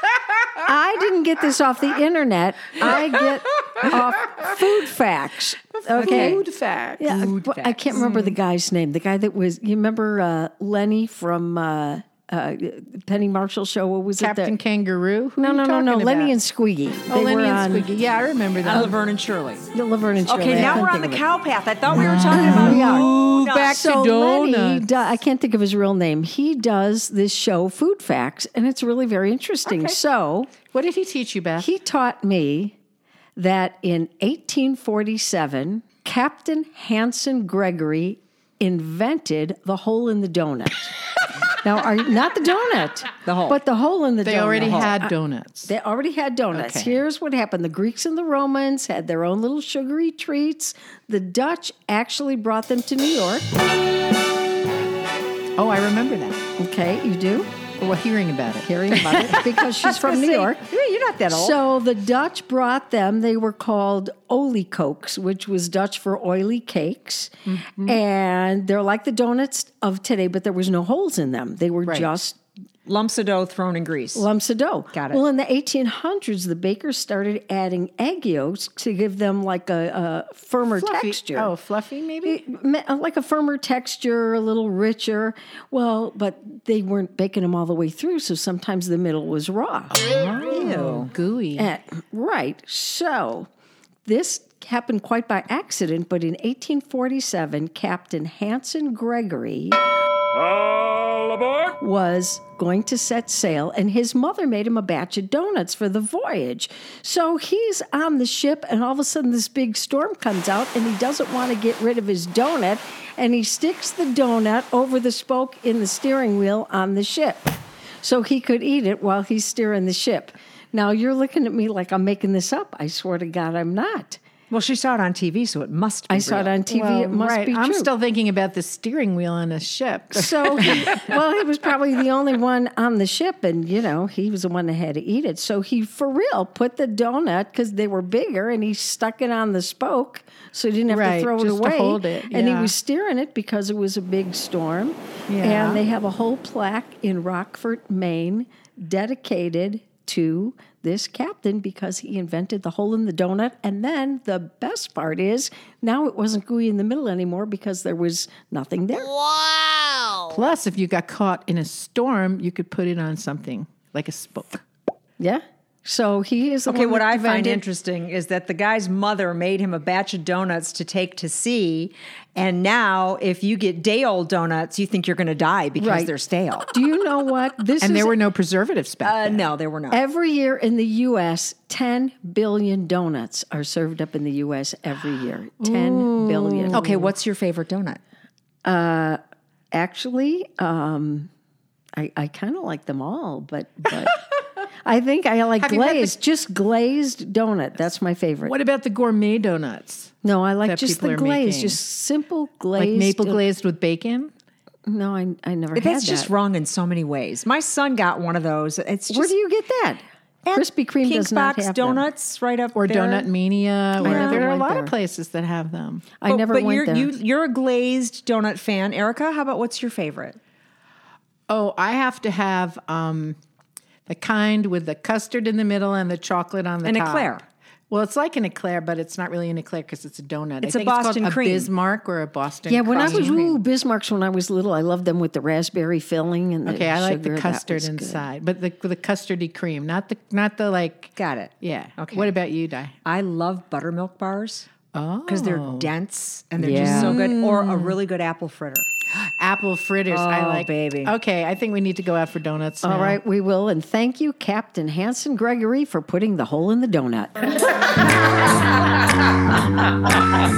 I didn't get this off the internet. I get off food facts. Okay. Food facts. Yeah, I- but I can't remember the guy's name. The guy that was you remember uh, Lenny from uh, uh, Penny Marshall show? What was it? Captain the- Kangaroo. Who no, are no, you no, no. talking Lenny about? and Squeaky. Oh, They Lenny were and on- Squeaky. Yeah, I remember that. Laverne and Shirley. Laverne and Shirley. Okay, I now couldn't we're on the think of it. cow path. I thought we were talking about Oh, We are. Ooh, back nuts. to So Lenny, donuts. do- I can't think of his real name. He does this show, Food Facts, and it's really very interesting. So What did he teach you, Beth? he taught me that in 1847, Captain Hanson Gregory invented the hole in the donut. now, are not the donut, the hole. but the hole in the they Uh, donut. already had donuts. They already had donuts. Okay. Here's what happened the Greeks and the Romans had their own little sugary treats. The Dutch actually brought them to New York. oh, I remember that. Okay, you do? Well, hearing about it. Hearing about it because she's from New York. Yeah, you're not that old. So the Dutch brought them. They were called oliekoeks, which was Dutch for oily cakes. Mm-hmm. And they're like the donuts of today, but there was no holes in them. They were just Lumps of dough thrown in grease. lumps of dough. Got it. Well, in the 1800s, the bakers started adding egg yolks to give them like a, a firmer Fluffy- texture Oh, fluffy maybe? me- uh, like a firmer texture, a little richer. Well, but they weren't baking them all the way through, so sometimes the middle was raw. Oh, gooey. Eh, right. So this happened quite by accident, but in 1847, Captain Hanson Gregory was going to set sail, and his mother made him a batch of donuts for the voyage. So he's on the ship, and all of a sudden, this big storm comes out, and he doesn't want to get rid of his donut, and he sticks the donut over the spoke in the steering wheel on the ship so he could eat it while he's steering the ship. Now you're looking at me like I'm making this up. I swear to God, I'm not. well, she saw it on TV, so it must be I saw it real. on TV. Well, it must right. be true. I'm still thinking about the steering wheel on a ship. So, he- well, he was probably the only one on the ship, and you know, he was the one that had to eat it. So he, for real, put the donut because they were bigger, and he stuck it on the spoke, so he didn't have Right, to throw it just to away. hold it, And he yeah. was steering it because it was a big storm. Yeah. And they have a whole plaque in Rockford, Maine, dedicated to this captain because he invented the hole in the donut. And then the best part is now it wasn't gooey in the middle anymore because there was nothing there. Plus, if you got caught in a storm, Um, you could put it on something like a spoke. Yeah. So he is the Okay, one what that I find invented- interesting is that the guy's mother made him a batch of donuts to take to sea, and now if you get day old donuts, you think you're going to die because Right. they're stale. Do you know what this And is? there were no preservatives back Uh, then. no, they were not. every year in the U.S. Ten billion donuts are served up in the U.S. every year. Ten billion. okay, what's your favorite donut? Actually, um, I, I kind of like them all, but but I think I like Have you had the- glazed, just glazed donut. That's my favorite. What about the gourmet donuts? no, I like that just people the are glaze, making? just simple Like glazed. maple glazed with bacon? No, I, I never had That's that. just wrong in so many ways. My son got one of those. It's just Where do you get that? at Krispy Kreme Pink does not Box have them. donuts right up Or there. Donut Mania? Or never there are a went lot there. of places that have them. I But- never Oh, but went you're, there. You, you're a glazed donut fan, Erica. How about what's your favorite? Oh, I have to have um, the kind with the custard in the middle and the chocolate on the An top. eclair. Well, it's like an eclair, but it's not really an eclair because it's a donut. It's a think called Boston cream. a Bismarck or a Boston. yeah, when I cream. was ooh, Bismarck's when I was little, I loved them with the raspberry filling and the okay, I like the sugar. That custard was good. inside, but the the custardy cream, not the not the like. Got it. Yeah. Okay. What about you, Di? I love buttermilk bars Oh, because they're dense and they're Yeah. just so good. Or a really good apple fritter. apple fritters. I Oh, like baby. Okay, I think we need to go out for donuts. All now. right, we will. And thank you, Captain Hanson Gregory, for putting the hole in the donut.